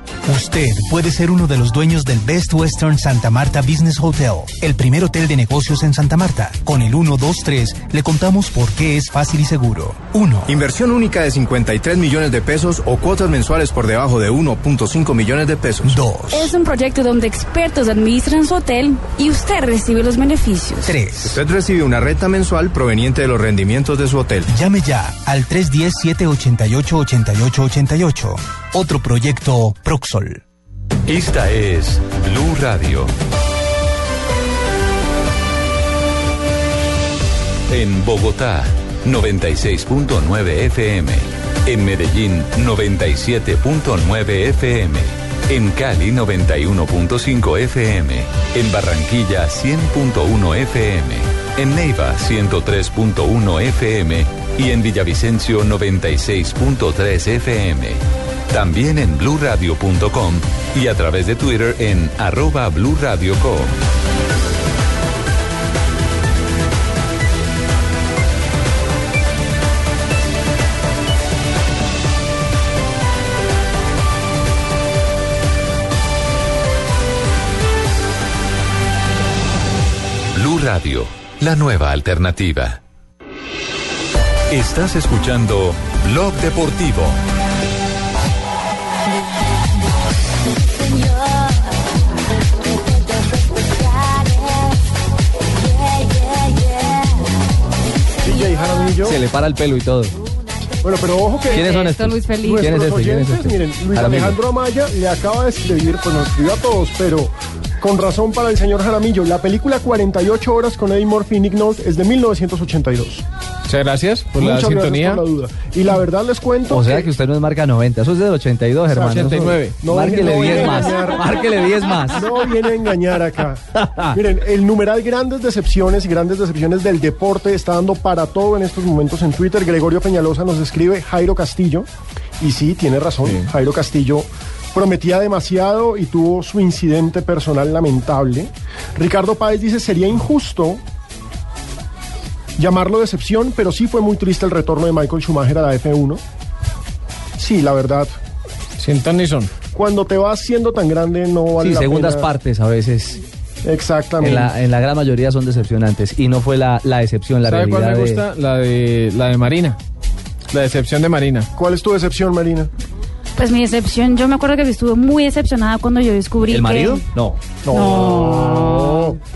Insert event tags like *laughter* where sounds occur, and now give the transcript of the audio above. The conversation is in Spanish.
Usted puede ser uno de los dueños del Best Western Santa Marta Business Hotel, el primer hotel de negocios en Santa Marta. Con el 123 le contamos por qué es fácil y seguro. 1. Inversión única de 53 millones de pesos o cuotas mensuales por debajo de 1.5 millones de pesos. 2. Es un proyecto donde expertos administran su hotel y usted recibe los beneficios. 3. Usted recibe una renta mensual proveniente de los rendimientos de su hotel. Llame ya al 310-788-8888. Otro proyecto Proxol. Esta es Blue Radio. En Bogotá, 96.9 FM. En Medellín, 97.9 FM. En Cali, 91.5 FM. En Barranquilla, 100.1 FM. En Neiva, 103.1 FM. Y en Villavicencio, 96.3 FM. También en bluradio.com y a través de Twitter en arroba bluradio.com. Blue Radio, la nueva alternativa. Estás escuchando Blog Deportivo. Se le para el pelo y todo. Bueno, pero ojo que. ¿Quiénes son Esto, estos? Luis Felipe. Nuestros ¿Quién es este? ¿Quién es oyentes, este? miren, Luis Jaramillo. Alejandro Amaya le acaba de escribir, pues nos escribió a todos, pero con razón para el señor Jaramillo. La película 48 horas con Eddie Murphy y Nick Nolte es de 1982. Muchas gracias por la sintonía. gracias por la duda. Y la verdad les cuento. O sea que usted no es marca 90, eso es del 82, hermano. 89. No, Márquele no, 10 no, más. Márquele 10 más. No viene a engañar acá. *laughs* Miren, el numeral grandes decepciones y grandes decepciones del deporte está dando para todo en estos momentos en Twitter. Gregorio Peñalosa nos escribe Jairo Castillo. Y sí, tiene razón. Jairo Castillo prometía demasiado y tuvo su incidente personal lamentable. Ricardo Páez dice, sería injusto llamarlo decepción, pero sí fue muy triste el retorno de Michael Schumacher a la F1. Sí, la verdad. Sin ton ni son. Cuando te vas siendo tan grande no vale Sí, la segundas pena. partes a veces. Exactamente. En la, en la gran mayoría son decepcionantes. Y no fue la, la excepción, la ¿Sabe cuál realidad. me de- gusta? La de la de Marina. La decepción de Marina. ¿Cuál es tu decepción, Marina? Pues mi decepción, yo me acuerdo que estuve muy decepcionada cuando yo descubrí ¿El que... marido? No. No.